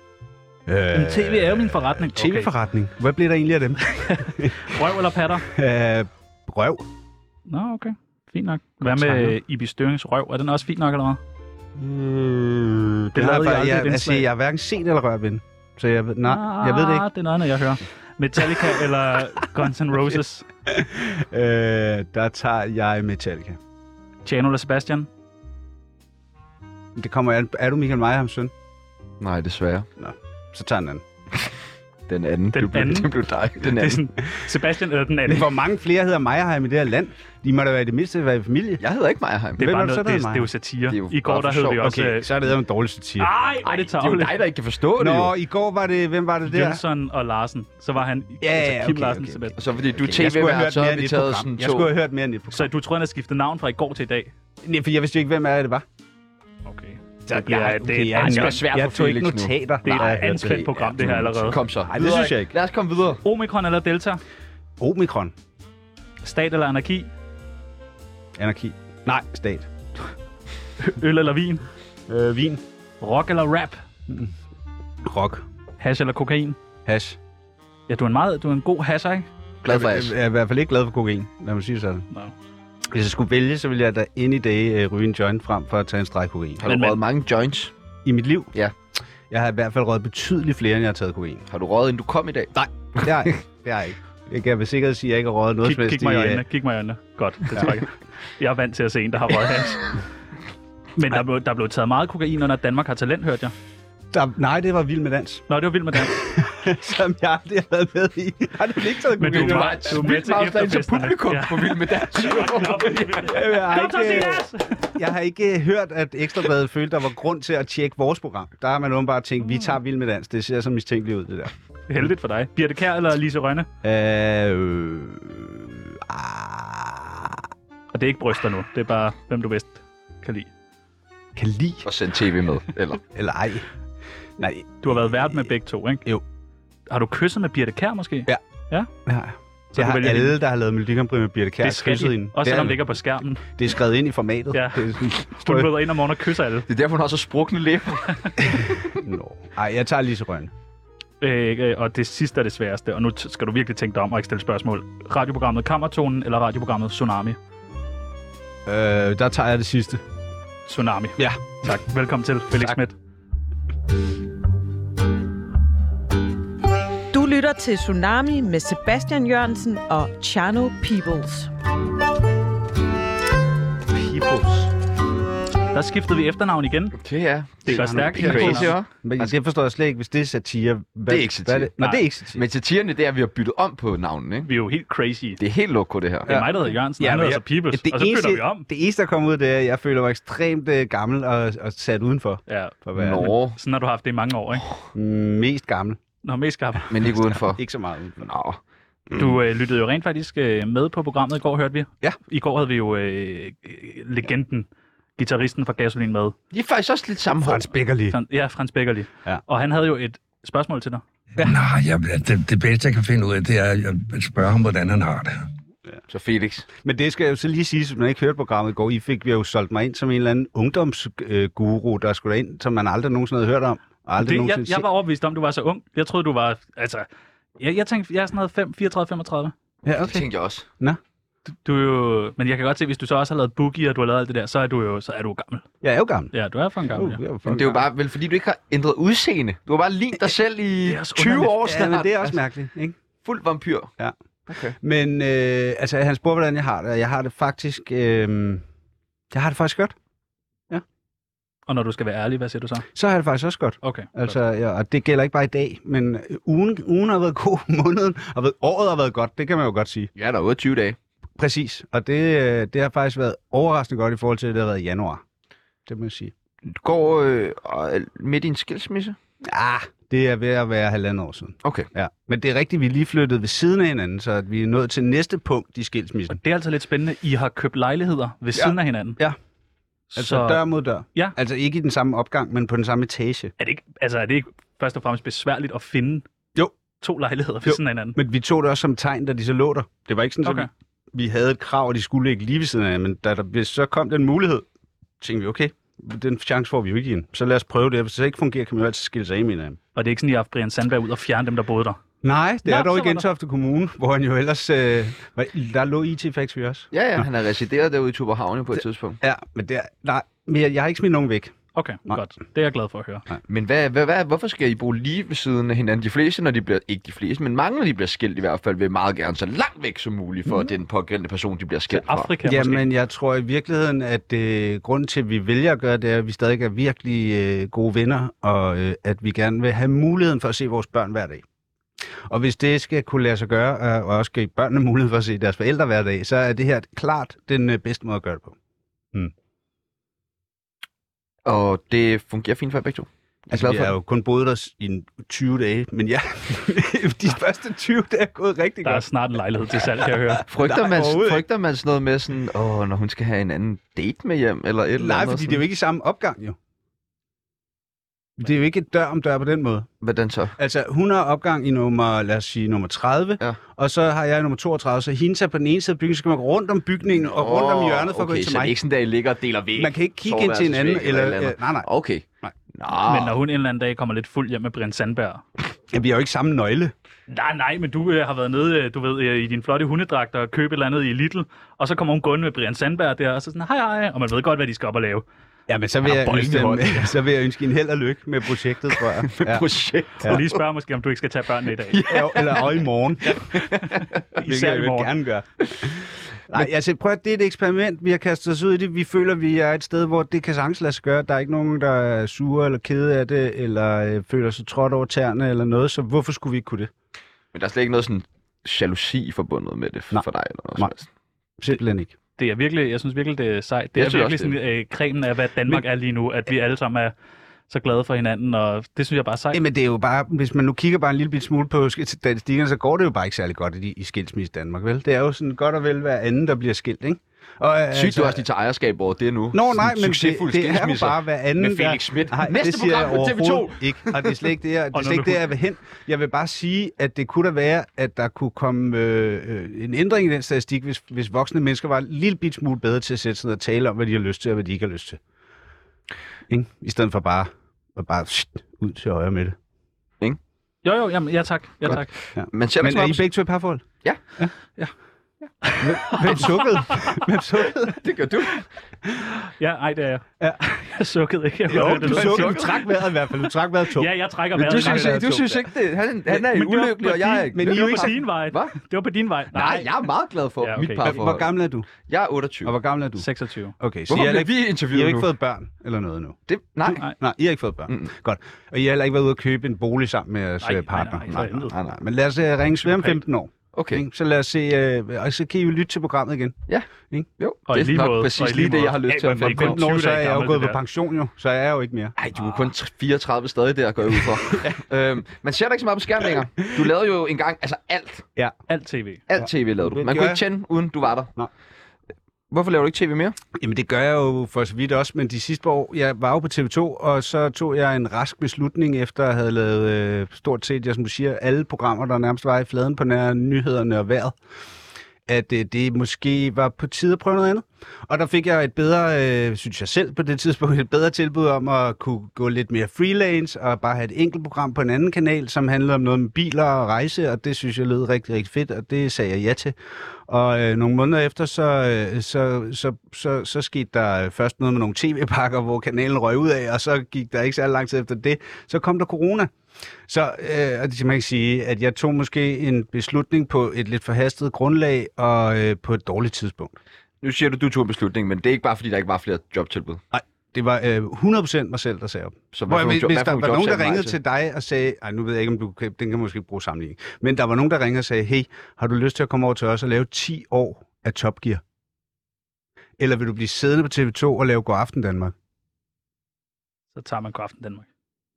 Øh, Men TV er jo min forretning. TV-forretning. Hvad bliver der egentlig af dem? Okay. Røv eller patter? øh, røv. Nå, okay. Fint nok. Hvad med Ibi Størings røv? Er den også fint nok, eller hvad? Mm, lavede Øh, jeg aldrig et jeg, altså, indslag. jeg har hverken set eller rørt ved den. Så jeg, ved- nej, jeg ved det ikke. Ah, Det er noget andet, jeg hører. Metallica eller Guns N' Roses? Ah. Øh, der tager jeg Metallica. Tjano eller Sebastian? Det kommer an. Er du Michael Meyerhams søn? Nej, desværre. Så tager jeg den anden. Den anden. Den det blev, anden. Det blev dig. Den Det er anden. sådan, Sebastian eller den anden? Men hvor mange flere hedder Meyerheim i det her land? De må da være i det mindste være i familie. Jeg hedder ikke Meyerheim. Det er, Hvem er bare det så, noget, der det, er er, mig? det er jo satire. Det er jo I bare går, der for hed sjov. det også... Okay, øh, så er det jo en dårlig satire. Ej, hvor er det det er jo tavligt. dig, der ikke kan forstå det Nå, jo. i går var det... Hvem var det der? Jønsson og Larsen. Så var han Ja, altså Kim okay, Larsen okay, Sebastian. Og så fordi du okay, Jeg skulle tv-vært, have hørt så mere har end vi et taget sådan program. to. Jeg skulle have hørt mere end et program. Så du tror, han har skiftet navn fra i går til i dag? Nej, for jeg vidste jo ikke, hvem er det var. Okay. Så Det bliver- det er et jeg, ansvar jeg, svært jeg for tog ikke Felix nu. notater. Det er Nej, et anspændt program, det her allerede. Kom så. det synes jeg ikke. Lad os komme videre. Omikron eller Delta? Omikron. Stat eller anarki? Anarki. Nej, stat. Øl eller vin? Øh, vin. Rock eller rap? Rock. Hash eller kokain? Hash. Ja, du er en, meget, du er en god hasher, ikke? Glad for jeg, jeres. jeg, jeg er i hvert fald ikke glad for kokain, lad mig sige det sådan. No. Hvis jeg skulle vælge, så ville jeg da ind i dag øh, ryge en joint frem for at tage en streg kokain. Har du Men- men- røget mange joints? I mit liv? Ja. Jeg har i hvert fald røget betydeligt flere, end jeg har taget kokain. Har du røget, inden du kom i dag? Nej. Det har jeg ikke. Det har jeg ikke. Jeg kan med sikkerhed sige, at jeg ikke har røget noget Kig, som helst kig mig i øh, øjnene, kig mig i øjnene. Godt, det tror jeg. Jeg er vant til at se en, der har røget hash. Men der blev, der blev taget meget kokain under Danmark har talent, hørte jeg. øh, Der, nej, det var vild med dans, Nå, det var vildt med dans. som jeg aldrig har været med i. Jeg har det ikke taget Men du kokain. var- Bare du er med til til efterfesterne. publikum Ja. på Vild med Dans. Jeg, jeg, har Kom så, ikke, øh, Silas! jeg har ikke øh, hørt, at Ekstrabladet følte, der var grund til at tjekke vores program. Der har man åbenbart tænkt, vi tager vild med dans. Det ser så mistænkeligt ud, det der. Heldigt for dig. Birte Kær eller Lise Rønne? Øh, øh, ah, Og det er ikke bryster nu, det er bare, hvem du bedst kan lide. kan lide. Og send tv med. Eller, Eller ej. Nej. Du har været vært med begge to, ikke? Jo. Har du kysset med Birte Kær måske? Ja. Ja. Så Det du har vælger alle, der har lavet Melodi Grand Prix med Birte Kjær, Det skal krydset de. ind. Også det, selvom det er, ligger på skærmen. det er skrevet ind i formatet. Ja. Det er sådan, Du tror jeg- møder ind om morgenen og kysser alle. det er derfor, hun har så sprukne læber. Nå. Ej, jeg tager Lise Røn. Øh, øh, og det sidste er det sværeste, og nu t- skal du virkelig tænke dig om og ikke stille spørgsmål. Radioprogrammet Kammertonen eller radioprogrammet Tsunami? Øh, der tager jeg det sidste. Tsunami. Ja. Tak. Velkommen til, Felix Tak. Schmidt. Du lytter til Tsunami med Sebastian Jørgensen og Chano Peoples. Peoples. Der skiftede vi efternavn igen. Det er. Det går stærkt. Det er crazy, hva'? Men altså, det forstår jeg slet ikke, hvis det er satire. Hvad, Det er ikke satire. Hvad er det? Nej, Nej. det er ikke satire. Men satiren det er, at vi har byttet om på navnene, ikke? Vi er jo helt crazy. Det Det er helt loko, det her. er mig, der hedder Jørgensen, ja, han men hedder så jeg- Peoples, det og så bytter eneste, vi om. Det eneste, der kom ud, det er, at jeg føler mig ekstremt øh, gammel og, og sat udenfor. Ja, For at være Nå, sådan har du haft det i mange år, ikke? mest gammel. Nå, mest skarp. men ikke udenfor. Ikke så meget udenfor. Nå, Du øh, lyttede jo rent faktisk øh, med på programmet i går, hørte vi. Mm. Ja. I går havde vi jo øh, øh, legenden, gitarristen fra Gasolin med. de er faktisk også lidt samme hår. Frans Beckerli. Fran- Ja, Frans Beckerli. Ja. Og han havde jo et spørgsmål til dig. Nej, jeg, det, det bedste, jeg kan finde ud af, det er at spørge ham, hvordan han har det. Så Felix. Men det skal jeg jo så lige sige, hvis man ikke hørte programmet i går. I fik vi jo solgt mig ind som en eller anden ungdomsguru, der skulle ind, som man aldrig nogensinde havde hørt om. Og aldrig Det, nogensinde jeg, jeg var overbevist om, du var så ung. Jeg troede, du var... Altså, jeg, jeg tænkte, jeg er sådan noget 5, 34, 35. set. Ja, Det okay. tænkte jeg også. Du er jo... Men jeg kan godt se, hvis du så også har lavet boogie, og du har lavet alt det der, så er du jo så er du gammel. Jeg er jo gammel. Ja, du er for en gammel. Uh, Ja. jeg jo fucking Men det er jo gammel. bare, vel, fordi du ikke har ændret udseende. Du har bare lignet dig selv i er også 20 underligt. år Ja, altså. snart. men det er også mærkeligt, ikke? Fuld vampyr. Men øh, altså, han spurgte, hvordan jeg har det, og jeg har det faktisk... Øh, jeg har det faktisk godt. Og når du skal være ærlig, hvad siger du så? Så har jeg det faktisk også godt. Okay. Altså, ja, og det gælder ikke bare i dag, men øh, ugen, ugen har været god, måneden har været, året har været godt, det kan man jo godt sige. Ja, der er 28 dage. Præcis, og det, øh, det har faktisk været overraskende godt i forhold til, at det har været i januar. Det må jeg sige. Du går øh, og er midt i en skilsmisse. Ah, det er ved at være halvandet år siden. Okay. Ja. Men det er rigtigt, vi er lige flyttede ved siden af hinanden, så at vi er nået til næste punkt i skilsmissen. Og det er altså lidt spændende. I har købt lejligheder ved ja. siden af hinanden. Ja. Så Altså så... dør mod dør. Ja. Altså ikke i den samme opgang, men på den samme etage. er, det ikke, altså, er det ikke først og fremmest besværligt at finde Jo. to lejligheder ved Jo. siden af hinanden? Men vi tog det også som tegn, da de så lå der. Det var ikke sådan, okay. Okay. at vi, vi havde et krav, at de skulle ikke lige ved siden af, men da der, hvis så kom den mulighed, tænkte vi, okay, den chance får vi jo ikke igen. Så lad os prøve det, og hvis det ikke fungerer, kan vi jo altid skille sig af med hinanden. Og det er ikke sådan, at I har haft Brian Sandberg ud og fjerne dem, der boede der. Nej, det Nå, er så dog var ikke der- Gentofte Kommune, hvor han jo ellers... Øh, var- der lå IT Factory også. Ja, ja, han har resideret derude i Tuberhavne på et tidspunkt. Ja, men det er, nej, men jeg, jeg har ikke smidt nogen væk. Okay, Nej. Nej. godt. Det er jeg glad for at høre. Men hvad, hvad, hvad, hvorfor skal I bo lige ved siden af hinanden? De fleste, når de bliver, ikke de fleste, men mange, når de bliver skilt i hvert fald, vil meget gerne så langt væk som muligt for mm. den pågældende person, de bliver skilt fra. Afrika måske. Jamen, jeg tror i virkeligheden, at øh, grunden til, at vi vælger at gøre det, er, at vi stadig er virkelig øh, gode venner, og øh, at vi gerne vil have muligheden for at se vores børn hver dag. Og hvis det skal kunne lade sig gøre, øh, og også give børnene mulighed for at se deres forældre hver dag, så er det her klart den øh, bedste måde at gøre det på. Og det fungerer fint for jer begge to. Jeg er Altså, glad vi for har jo kun boet der i en 20 dage, men ja, de første 20 dage er gået rigtig Der er godt. snart en lejlighed til salg, kan jeg høre. Frygter, Nej, man, overhovedet ikke. frygter man sådan noget med sådan, åh, når hun skal have en anden date med hjem, eller et eller Nej, andet? fordi sådan. det er jo ikke i samme opgang, jo. Det er jo ikke dør om dør på den måde. Hvordan så? Altså, hun har opgang i nummer, lad os sige, nummer 30, Ja. og så har jeg nummer 32, så hende tager på den ene side af bygningen, så skal man gå rundt om bygningen og rundt om Åh, hjørnet okay, for at gå ind så til det er mig. ikke sådan, der I ligger og deler væg. Man kan ikke kigge ind til soveværelsesvæg hinanden, eller, et eller, andet. øh, nej, nej. Okay. Nej. Ah. Nå, Men når hun en eller anden dag kommer lidt fuld hjem med Brian Sandberg. Ja, vi har jo ikke samme nøgle. Nej, nej, men du øh, har været nede, øh, du ved, øh, i din flotte hundedragt og købe et eller andet i Lidl. Og så kommer hun gående med Brian Sandberg der, og så sådan, hej, hej. Og man ved godt, hvad de skal op og lave. Ja, men så vil, Han har jeg bolden i ønske, dem, hånden. så vil jeg ønske en held og lykke med projektet, tror jeg. Ja. projekt. Ja. Og lige spørge måske, om du ikke skal tage børnene i dag. Jo, eller og i morgen. Hvilket Især jeg i vil morgen. gerne gøre. Nej, altså prøv at det er et eksperiment, vi har kastet os ud i det. Vi føler, vi er et sted, hvor det kan sagtens lade sig gøre. Der er ikke nogen, der er sure eller kede af det, eller øh, føler sig trådt over tæerne eller noget, så hvorfor skulle vi ikke kunne det? Men der er slet ikke noget sådan jalousi forbundet med det for, Nej. for dig? Eller noget Nej. som helst. Simpelthen ikke. Det er virkelig, jeg synes virkelig, det er sejt. Det Jeg er synes virkelig også, det sådan øh, cremen af, hvad Danmark men, er lige nu, at vi alle sammen er så glade for hinanden, og det synes jeg bare er sejt. Jamen det er jo bare, hvis man nu kigger bare en lille bit smule på sk- statistikkerne, så går det jo bare ikke særlig godt i, i skilsmisse i Danmark, vel? Det er jo sådan godt og vel hver anden, der bliver skilt, ikke? Og, øh, Sygt, altså, du også, de tager ejerskab over det nu. Nå, nej, Sådan men det, succesfuld det er jo skilsmisse. bare hver anden... med Felix der- Schmidt. Nej, Næste det siger jeg program på TV2. overhovedet Ikke, og det er slet ikke det, jeg, det er Og slet ikke det, jeg vil hen. Jeg vil bare sige, at det kunne da være, at der kunne komme øh, øh, en ændring i den statistik, hvis, hvis voksne mennesker var en lille bit smule bedre til at sætte sig ned og tale om, hvad de har lyst til og hvad de ikke har lyst til. Ikke? I stedet for bare at bare shit, ud til højre med det. Jo, jo, jamen, ja tak. Ja, tak. Men ser du Men er I men, begge to i parforhold? Hvem sukkede? Hvem sukkede? Det gør du. Ja, ej, det er jeg. Ja. Jeg sukkede ikke. Jeg kunne Jo, godt høre, du lød sukkede. sjovt. Du trak vejret i hvert fald. Du trak vejret tungt. Ja, jeg trækker Du vejret. synes, langt. ikke- du synes ikke, det, han, han er Men det var ulykkelig, på og jeg din- er ikke. men I Det er jo var ikke- på din vej. Hvad? Det var på din vej. Nej, jeg er meget glad for Ja, ja, okay. mit Hvor hvor parforhold. gammel er du? Jeg er Og 28. hvor gammel er du? 26. Okay, så I Hvorfor har bliver ikke, vi I har interviewet ikke nu? fået børn eller noget nu? Det, nej. Nej. Nej, I har ikke fået børn. Mm. Godt. Og I har heller ikke været ude at købe en bolig sammen med jeres Nej, øh, nej, partner? nej, for helvede. nej, nej. Men lad os uh, ringe ved om Konkret. 15 år. Okay. ikke? Så lad os se, uh, og så kan I jo lytte til programmet igen. Ja. Ikke? Jo, Og i det lige er måde, nok og i præcis lige lige det, måde. jeg har lyst Ja, til om men- 15 år. men- 15 år, 20 så er dage jeg jo gammel, gået det på der. pension jo, så er jeg jo ikke mere. Ej, du er kun 34 stadig der, går jeg ud fra. øhm, man ser dig ikke så meget på skærmen længere. Du lavede jo engang, altså alt, Ja. Alt tv. alt tv lavede du. Det Man gjorde kunne ikke tænde, uden du var der. Nej. Hvorfor laver du ikke tv mere? Jamen det gør jeg jo for så vidt også, men de sidste par år, jeg var jo på TV2, og så tog jeg en rask beslutning, efter at have lavet øh, stort set, jeg som du siger, alle programmer, der nærmest var i fladen på nær nyhederne og vejret, at øh, det måske var på tide at prøve noget andet. Og der fik jeg et bedre, øh, synes jeg selv på det tidspunkt, et bedre tilbud om at kunne gå lidt mere freelance og bare have et enkelt program på en anden kanal, som handlede om noget med biler og rejse, og det synes jeg lød rigtig, rigtig fedt, og det sagde jeg ja til. Og øh, nogle måneder efter, så, øh, så, så, så, så skete der øh, først noget med nogle tv-pakker, hvor kanalen røg ud af, og så gik der ikke særlig lang tid efter det. Så kom der corona. Så øh, og det- man kan sige, at jeg tog måske en beslutning på et lidt forhastet grundlag og øh, på et dårligt tidspunkt. Nu siger du, du tog en beslutning, men det er ikke bare, fordi der ikke var flere jobtilbud. Nej, det var øh, 100% mig selv, der sagde op. Så hvad Hvor, for nogle hvis, job- hvis hvad for der nogle var job nogen, sagde der du nej ringede til? til dig og sagde, Ej, nu ved jeg ikke, om du kan, den kan måske bruge sammenligning, men der var nogen, der ringede og sagde, hey, har du lyst til at komme over til os og lave 10 år af Top Gear? Eller vil du blive siddende på TV2 og lave God Aften Danmark? Så tager man kraften Danmark.